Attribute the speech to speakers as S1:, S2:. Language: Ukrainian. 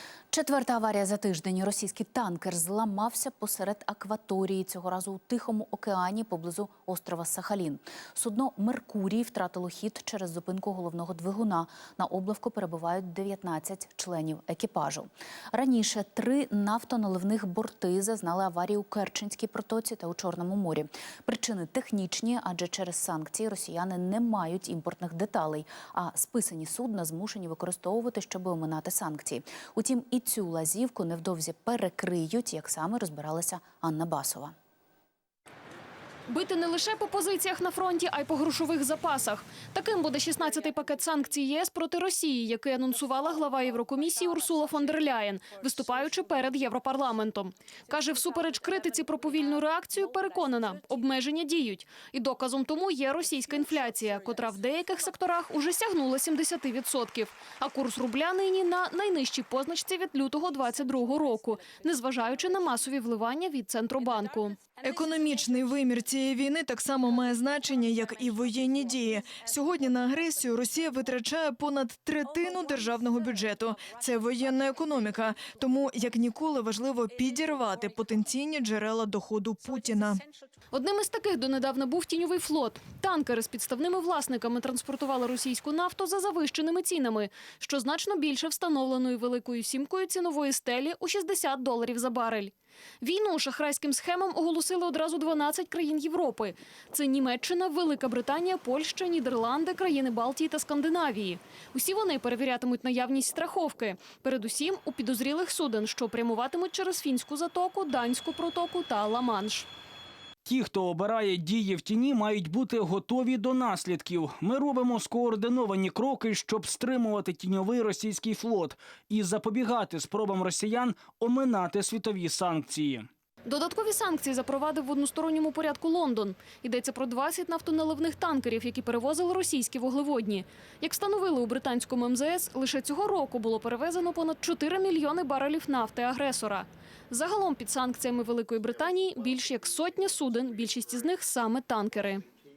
S1: Четверта аварія за тиждень. Російський танкер зламався посеред акваторії цього разу у Тихому океані поблизу острова Сахалін. Судно Меркурій втратило хід через зупинку головного двигуна. На облавку перебувають 19 членів екіпажу. Раніше три нафтоналивних борти зазнали аварії у Керченській протоці та у Чорному морі. Причини технічні, адже через санкції росіяни не мають імпортних деталей, а списані судна змушені використовувати, щоб оминати санкції. Утім, і цю лазівку невдовзі перекриють, як саме розбиралася Анна Басова.
S2: Бити не лише по позиціях на фронті, а й по грошових запасах. Таким буде 16-й пакет санкцій ЄС проти Росії, який анонсувала глава Єврокомісії Урсула фон дер Ляєн, виступаючи перед Європарламентом. Каже, всупереч критиці про повільну реакцію, переконана, обмеження діють. І доказом тому є російська інфляція, котра в деяких секторах уже сягнула 70%. А курс рубля нині на найнижчій позначці від лютого 22 року, незважаючи на масові вливання від Центробанку.
S3: Економічний вимір цієї війни так само має значення, як і воєнні дії. Сьогодні на агресію Росія витрачає понад третину державного бюджету. Це воєнна економіка. Тому як ніколи важливо підірвати потенційні джерела доходу Путіна.
S2: Одним із таких донедавна був тіньовий флот. Танкери з підставними власниками транспортували російську нафту за завищеними цінами, що значно більше встановленої великою сімкою цінової стелі у 60 доларів за барель. Війну шахрайським схемам оголосили одразу 12 країн Європи. Це Німеччина, Велика Британія, Польща, Нідерланди, країни Балтії та Скандинавії. Усі вони перевірятимуть наявність страховки, передусім у підозрілих суден, що прямуватимуть через фінську затоку, данську протоку та Ла-Манш.
S4: Ті, хто обирає дії в тіні, мають бути готові до наслідків. Ми робимо скоординовані кроки, щоб стримувати тіньовий російський флот і запобігати спробам росіян оминати світові санкції.
S2: Додаткові санкції запровадив в односторонньому порядку Лондон. Йдеться про 20 нафтоналивних танкерів, які перевозили російські вуглеводні. Як встановили у британському МЗС, лише цього року було перевезено понад 4 мільйони барелів нафти агресора. Загалом під санкціями Великої Британії більш як сотня суден, більшість із них саме танкери.